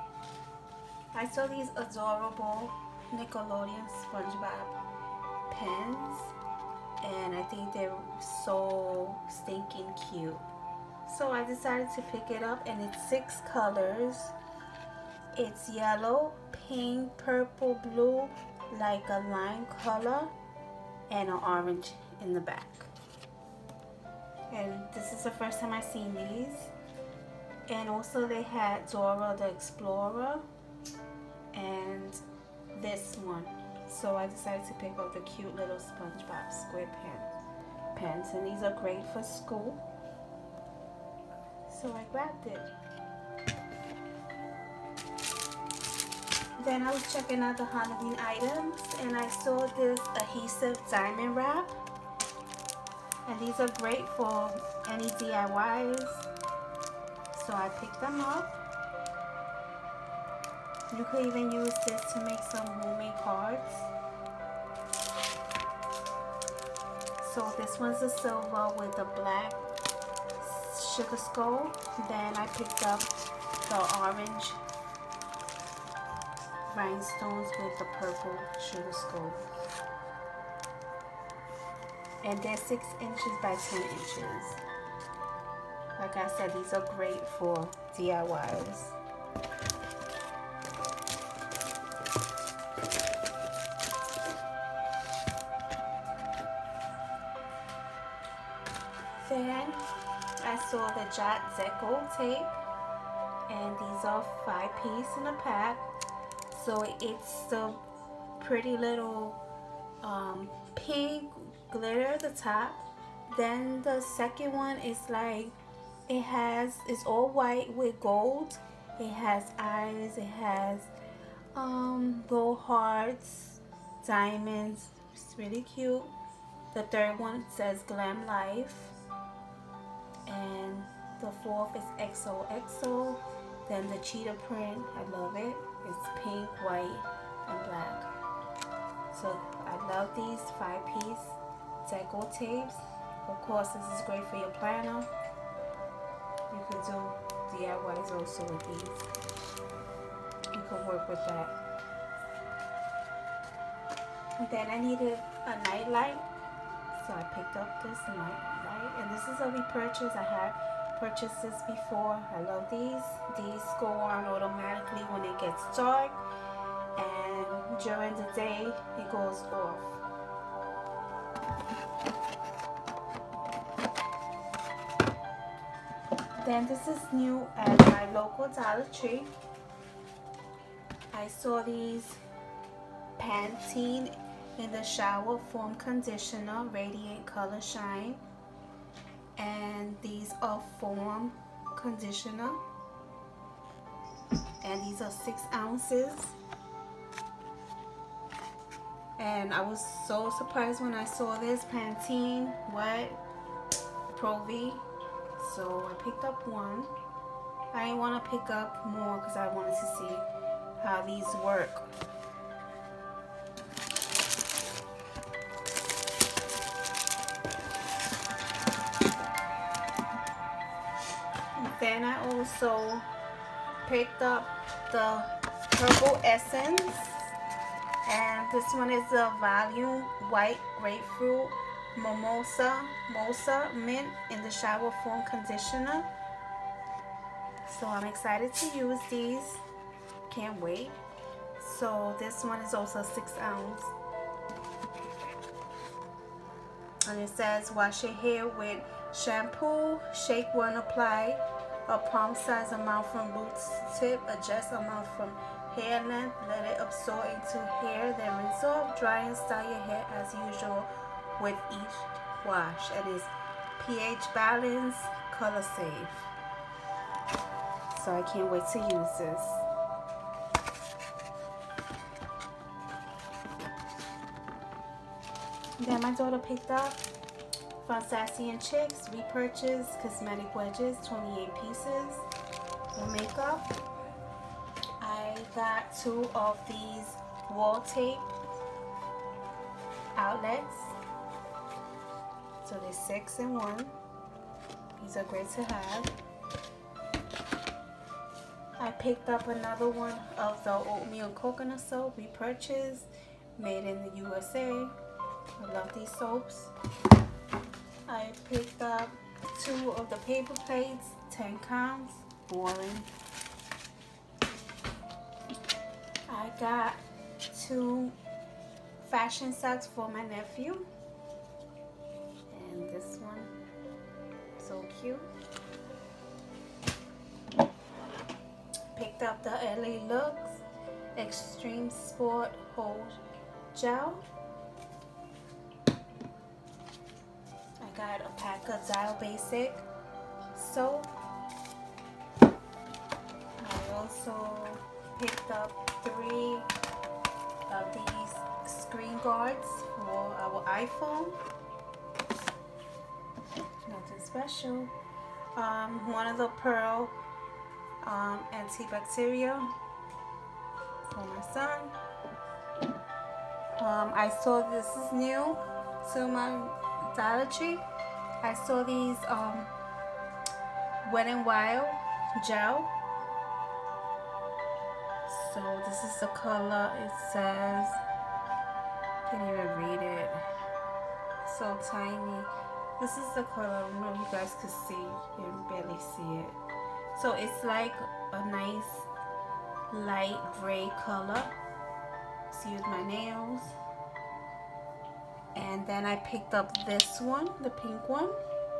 I saw these adorable Nickelodeon SpongeBob pens and I think they're so stinking cute. So I decided to pick it up and it's six colors. It's yellow, pink, purple, blue, like a lime color and an orange in the back this is the first time I've seen these. And also they had Dora the Explorer and this one. So I decided to pick up the cute little SpongeBob SquarePants pens and these are great for school. So I grabbed it. Then I was checking out the Halloween items and I saw this adhesive diamond wrap and these are great for any DIYs. So I picked them up. You could even use this to make some homemade cards. So this one's a silver with a black sugar skull. Then I picked up the orange rhinestones with the purple sugar skull and they're 6 inches by 10 inches. Like I said, these are great for DIYs. Then I saw the Jot Deco tape and these are five piece in a pack. So it's the pretty little um, pink glitter at the top. Then the second one is like it has it's all white with gold. It has eyes it has um gold hearts diamonds. It's really cute. The third one says glam life. And the fourth is XOXO then the cheetah print I love it. It's pink white and black so I love these five piece Deco tapes. Of course, this is great for your planner. You could do DIYs also with these. You can work with that. And then I needed a night light. So I picked up this night light. And this is a repurchase. I have purchased this before. I love these. These go on automatically when it gets dark. During the day, it goes off. Then this is new at my local Dollar Tree. I saw these Pantene in the shower foam conditioner radiant color shine and these are foam conditioner and these are six ounces and I was so surprised when I saw this Pantene Wet Pro V. So I picked up one. I want to pick up more because I wanted to see how these work. Then I also picked up the Herbal Essence and this one is the volume white grapefruit mimosa mosa mint in the shower foam conditioner. So i'm excited to use these. Can't wait. So this one is also six ounce. And it says wash your hair with shampoo shake one apply a palm size amount from root tip adjust amount from hair length, let it absorb into hair, then off, dry and style your hair as usual with each wash. And it's pH balance, color safe. So I can't wait to use this. Then my daughter picked up from Sassy and Chicks, repurchase cosmetic wedges, 28 pieces for makeup I got two of these wall tape outlets. So there's six in one. These are great to have. I picked up another one of the oatmeal coconut soap we purchased, made in the USA. I love these soaps. I picked up two of the paper plates, 10 counts, boiling. I got two fashion socks for my nephew. And this one, so cute. Picked up the LA Looks Extreme Sport Hold Gel. Got a pack of Dial Basic soap. I also picked up three of these screen guards for our iPhone. Nothing special. Um, one of the Pearl um, antibacterial for my son. Um, I saw this is new to my Dollar Tree. I saw these um, Wet n Wild gel. So this is the color. It says, can't even read it. So tiny. This is the color. I don't know if you guys can see. You can barely see it. So it's like a nice light gray color. Excuse my nails. And then I picked up this one, the pink one.